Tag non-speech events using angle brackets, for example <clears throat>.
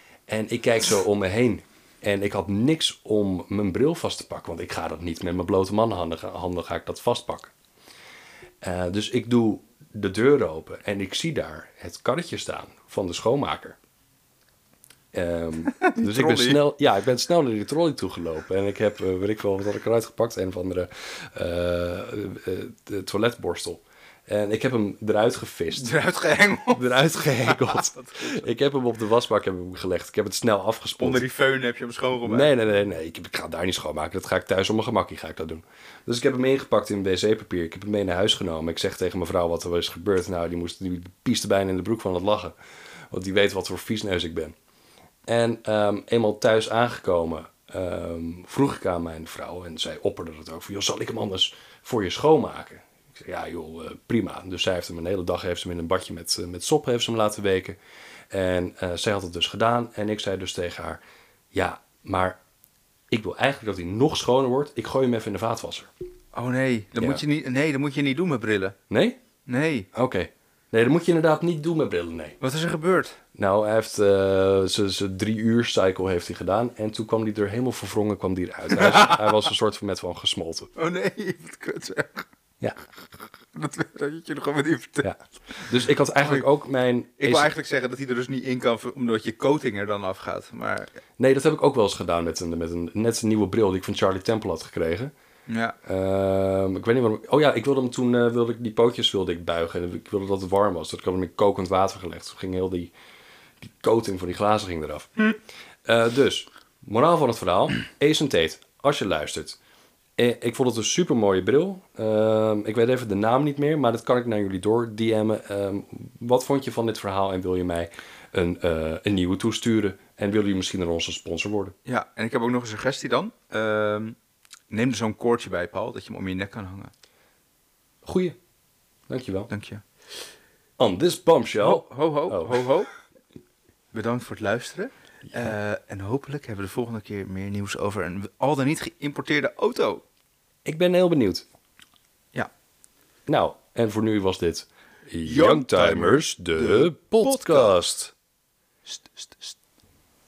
En ik kijk zo om me heen. En ik had niks om mijn bril vast te pakken. Want ik ga dat niet met mijn blote manhanden ga- handen ga ik dat vastpakken. Eh, dus ik doe de deur open en ik zie daar het karretje staan van de schoonmaker. Ehm, dus ik ben, trolley. snel, ja, ik ben snel naar die trolley toe gelopen. En ik heb, eh, weet ik wel, wat had ik eruit gepakt? Een of andere eh, eh, eh, toiletborstel. En ik heb hem eruit <laughs> gevist Eruit gehengeld. eruit gehengeld. ik heb hem op de wasbak heb ik hem gelegd. Ik heb het snel afgespoeld. Onder die feun heb je hem schoongemaakt. Nee, nee, nee, nee. Ik, ik ga het daar niet schoonmaken. Dat ga ik thuis op mijn gemakkie ga ik dat doen. Dus ik heb hem ingepakt in wc-papier. Ik heb hem mee naar huis genomen. Ik zeg tegen mijn vrouw wat er is gebeurd. Nou, die, moest, die pieste bijna in de broek van het lachen. Want die weet wat voor viesneus ik ben. En ehm, eenmaal thuis aangekomen ehm, vroeg ik aan mijn vrouw. En zij opperde het ook. Van, joh, zal ik hem anders voor je schoonmaken? Ik zeg, ja joh, eh, prima. Dus zij heeft hem een hele dag heeft ze hem in een badje met, eh, met sop heeft ze hem laten weken. En eh, zij had het dus gedaan. En ik zei dus tegen haar, ja, maar ik wil eigenlijk dat hij nog schoner wordt. Ik gooi hem even in de vaatwasser. Oh nee. Dat, Ja. moet je niet, nee, dat moet je niet doen met brillen. Nee? Nee. Oké. Nee, dat moet je inderdaad niet doen met brillen, nee. Wat is er gebeurd? Nou, hij heeft eh, zijn zijn drie uur cycle heeft hij gedaan. En toen kwam hij er helemaal verwrongen kwam die eruit. Hij, <laughs> is- hij was een soort van met van gesmolten. Oh nee, <laughs> wat kut zeg. Ja, Dat weet je nog gewoon even vertellen. ja. Dus ik had eigenlijk ook mijn... Ik wil eigenlijk zeggen dat hij er dus niet in kan, omdat je coating er dan afgaat. Maar Nee, dat heb ik ook wel eens gedaan met een, met een net een nieuwe bril die ik van Charlie Temple had gekregen. ja. Ehm, ik weet niet waarom. Oh ja, ik wilde hem toen eh, wilde ik die pootjes wilde ik buigen. En ik wilde dat het warm was. Dat kwam hem in kokend water gelegd. Toen ging heel die, die coating van die glazen ging eraf. Eh, dus, moraal van het verhaal. <clears throat> Ace Tate, als je luistert. Eh, ik vond het een super mooie bril. Ehm, ik weet even de naam niet meer, maar dat kan ik naar jullie door DM'en. Ehm, wat vond je van dit verhaal en wil je mij een, eh, een nieuwe toesturen? En wil je misschien naar onze sponsor worden? ja, en ik heb ook nog een suggestie dan. Ehm, neem er zo'n koordje bij, Paul, dat je hem om je nek kan hangen. Goeie. Dankjewel. Dank je. On this bombshell. Ho, ho, ho, Oh. ho, ho. Bedankt voor het luisteren. Eh, en hopelijk hebben we de volgende keer meer nieuws over een al dan niet geïmporteerde auto. Ik ben heel benieuwd. Ja. Nou, en voor nu was dit Youngtimers, de podcast. St, st, st.